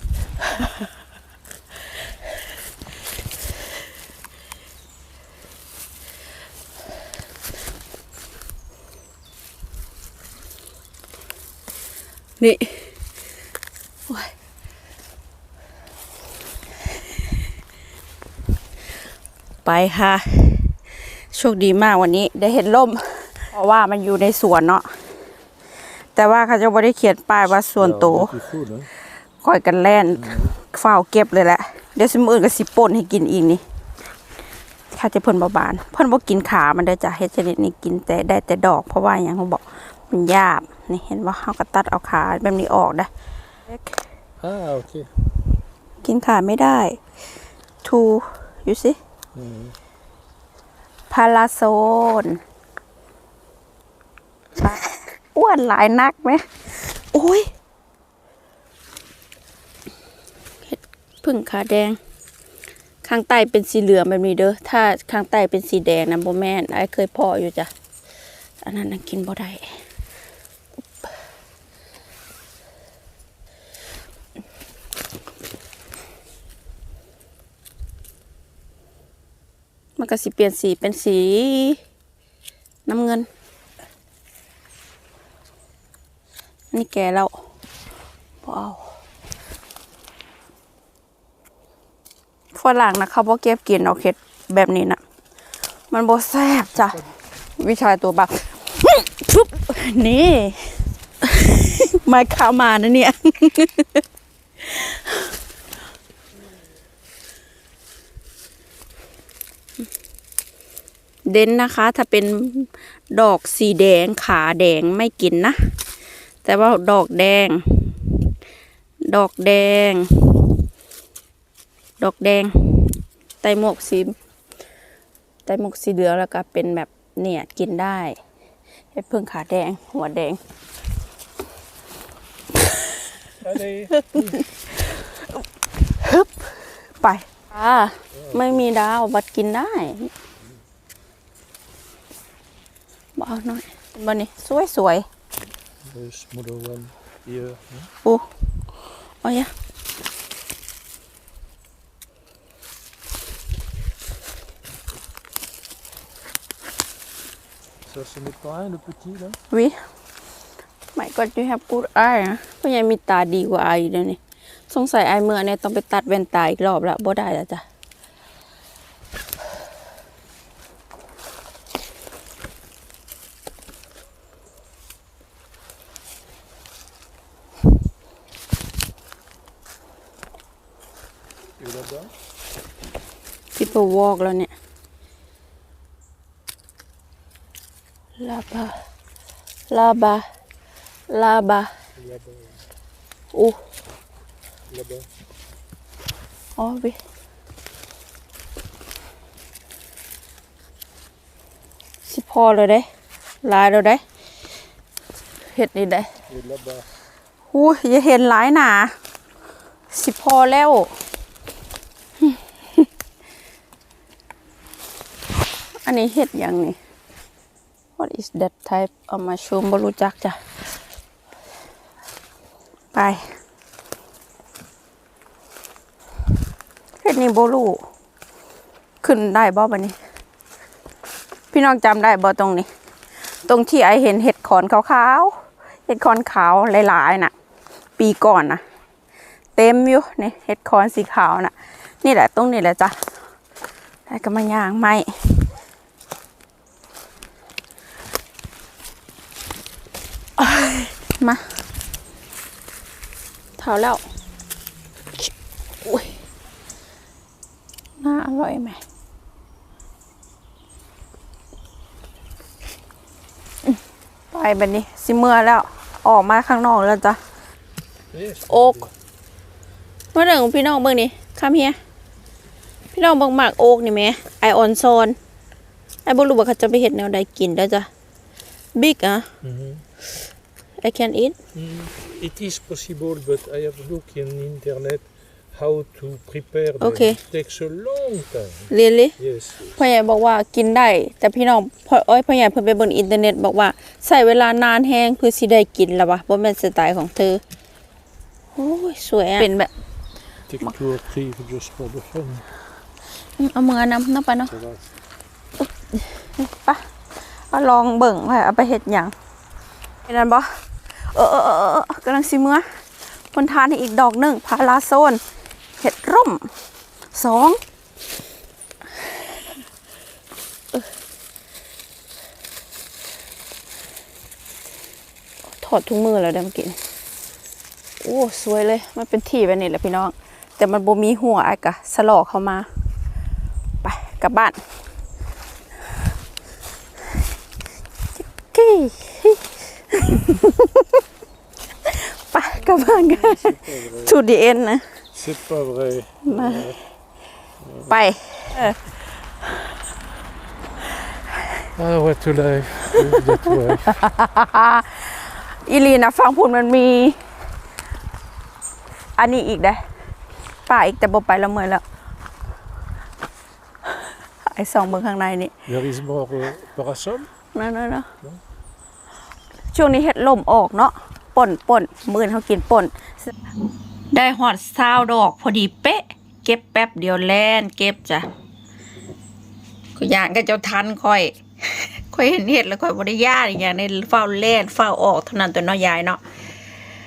นี่ไปค่ะ โชคดีมากวันนี้ได้เห็นล่ม เพราะว่ามันอยู่ในสวนเนาะ แต่ว่าเขาจะไม่ได้เขียนป้ายว่าส่วนตัว C'est fou, là. คอยกันแล่นเฝ้าเก็บเลยแหละ เดี๋ยวสิมืออื่นก็สิป่นให้กินอีกนี่ข้าจะเพิ่นบ่บาน เพิ่นบ่กินขา มันเด้อจ้ะเฮ็ดชนิดนี้กินแต่ได้แต่ดอก เพราะว่าอย่างเขาบอกมันหยาบ นี่เห็นว่าเขาก็ตัดเอาขาแบบนี้ออกนะ Ah, ok. กินขาไม่ได้ทูอยู่สิ Mhm. พาราโซน อ้วนหลายนักไหมโอ้ยเห็ดพึ่งขาแดง ข้างใต้เป็นสีเหลืองแบบนี้เด้อถ้าข้างใต้เป็นสีแดงนะโบแม่นไอ้เคยพออยู่จ้ะอันนั้นน่ะกินบ่ได้มันก็สิเปลี่ยนสีเป็นสีน้ำเงิน อั นนี้แก่แล้วพอเอาฝรั่งนะเขาบอกเก็บกินเอาเค็ดแบบนี้นะมันบ่แซบจ้ะ วิชาตัวบักปุ๊บนี่ มาข้าวมานะเนี่ย เด่นนะคะ ถ้าเป็นดอกสีแดงขาแดงไม่กินนะ แต่ว่าดอกแดง ดอกแดง ดอกแดง ไตหมวกสี ไตหมวกสีเหลืองแล้วก็เป็นแบบเนี่ยกินได้เห็ดพึ่งขาแดง หัวแดง Allez, ไปอ่าไม่มีดาวบัดกินได้บอาหน่อยบันนี้สวยสวย the smaller one here. huh? ๆโอ้โอ้ยะ Ça, ce n'est pas un, le petit, là วิไม่ก็จะแฮปพูดไอ้นะเพราะยังมีตาดีกว่าไอ้เดี๋ยวนี้สงสัยไอ้เมื่อเนี่ยต้องไปตัดแว่นตาอีกรอบแล้วบ่ได้แล้วจ้ะ Et là-bas พี่ปวอกแล้วเนี่ยลาบาลาบาลาบา Là-bas. อู้ Là-bas. อ๋อวิสิพอเลยได้หลายแล้วได้เห็ดนี่ได้ Et là-bas. อู้อย่าเห็นหลายหนาสิพอแล้ว อันนี้เห็ดยังนี่ What is that type of mushroom บ่รู้จักจ้ะ ไปเห็ดนี่บ่รู้ขึ้นได้บ่บัดนี้ พี่น้องจำได้บ่ตรงนี้ ตรงที่ไอเห็นเห็ดขอนขาวๆ เห็ดขอนขาวหลายๆน่ะ ปีก่อนนะเต็มอยู่นี่เห็ดคอนสีขาวน่ะ นี่แหละตรงนี้แหละจ้ะได้ก็มาย่างไม่เอ้ย มาเท่าแล้วอุ้ยน่าอร่อยไหมอืมไปแบบนี้สิเมื่อแล้ว ออกมาข้างนอกแล้วจ้ะ Yes. โอ๊กมาเรื่องของพี่น้องเบิ่งนี่คำเฮียพี่น้องเบิ่งหมากโอ๊กนี่แหมไอออนโซนไอบ่รู้ว่าเขาจะไปเฮ็ดแนวใดกินเด้อจ้ะบิ๊กอะ Mhm. I can eat Mm, It is possible, but I have looked in internet how to prepare them. Okay. It takes a long time. really Yes. พ่อใหญ่บอกว่ากินได้ แต่พี่น้องพ่ออ้อยพ่อใหญ่เพิ่นไปเบิ่งอินเทอร์เน็ตบอกว่าใช้เวลานานแฮงเพื่อสิได้กินแล้ววะบ่แม่นสไตล์ของเธอโอ้ยสวยอะเป็นแบบ Take two or three just for the fun. เอามือนำนำไปเนาะ Ça va. ปะเอาลองเบิ่งว่าเอาไปเฮ็ดหยัง เห็นนั่นบ่เออเออเออเออเออกำลังสิเมื่อคนทานอีกดอกหนึ่งพาราโซนเห็ดร่มสองถอดถุงมือแล้วเดี๋ยวเมื่อกี้นี่โอ้สวยเลย มันเป็นที่แบบนี้แหละพี่น้อง แต่มันบ่มีหัวไอ้กะสลอกเข้ามา ไปกลับบ้านกี้ ไป กลับบ้านกัน to the end นะ C'est pas vrai. ไป Ah, what a life. That way. อีลีนะฟังพูดมันมี อันนี้อีกได้อป่าอีกแต่บ่ไปแล้วเมื่อยแล้ว ไอ้สองเบิ่งข้างในนี่ There is more uh, parasol. นั่นนั่นนะช่วงนี้เห็ดลมออกเนาะ ป่นป่นมื่นเขากินป่น ได้หอดซาวดอกพอดีเป๊ะ เก็บแป๊บเดียวแล่นเก็บจ้ะก็อย่างก็เจ้าทันค่อยค่อยเห็นเห็ดแล้วค่อยบริยาตอย่างในเฝ้าแล่นเฝ้าออกเท่านั้นตัวน้อยายเนาะ